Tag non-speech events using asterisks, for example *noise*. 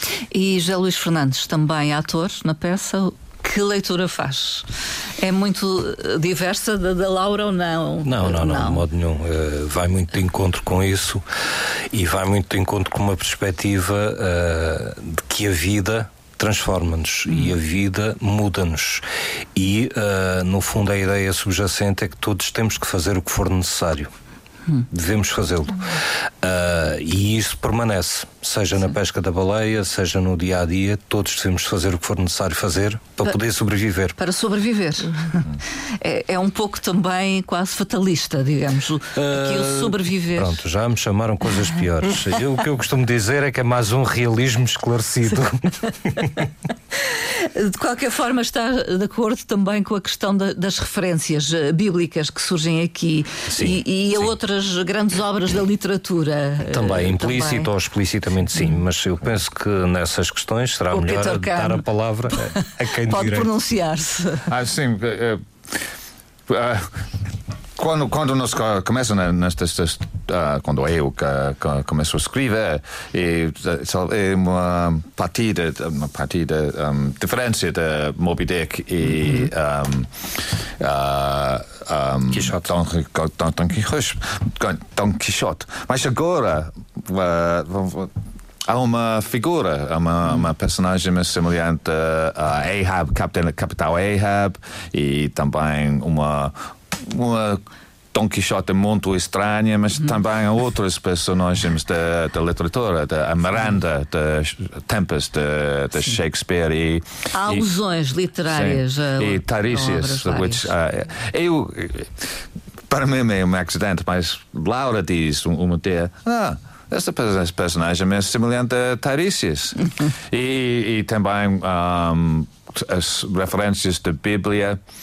E José Luís Fernandes, também ator na peça, que leitura faz? É muito eh, diversa da, da Laura ou não? Não, não, não, não. de modo nenhum. Uh, vai muito de encontro com isso e vai muito de encontro com uma perspectiva uh, de que a vida transforma-nos e a vida muda-nos. E, uh, no fundo, a ideia subjacente é que todos temos que fazer o que for necessário. Hum. Devemos fazê-lo. Uh, e isso permanece, seja Sim. na pesca da baleia, seja no dia a dia, todos devemos fazer o que for necessário fazer para, para poder sobreviver. Para sobreviver. é, é, um pouco também quase fatalista, digamos, uh, o sobreviver. Pronto, já me chamaram coisas piores. *laughs* eu, o que eu costumo dizer é que é mais um realismo esclarecido. De qualquer forma, está de acordo também com a questão da, das referências eh, bíblicas que surgem aqui sim, e, e a outras grandes obras da literatura. Eh, também, implícito também. ou explicitamente sim, hum. mas eu penso que nessas questões será o melhor dar a palavra a, quem *laughs* Pode pronunciar-se. Ah, sim. Uh, uh, quando, quando nós começamos nestas, uh, quando eu que, começo a escrever, e, é uma partida, uma partida, um, diferença de Moby Dick e um, uh, um, Quixote. Don, Don, Don, Quixote. Don Quixote. Mas agora uh, há uma figura, há uma, uma personagem semelhante a Ahab, Capitão, Capitão Ahab, e também uma, uma Don Quixote muito estranha, mas uhum. também há outros personagens da, da literatura, da Miranda, da Tempest, de, Shakespeare e há alusões literárias sim, a, e which uh, eu para mim é um acidente, mas Laura diz um, dia, ah essa personagem é semelhante a Tiresias. *laughs* e, e também um, as referências da Bíblia.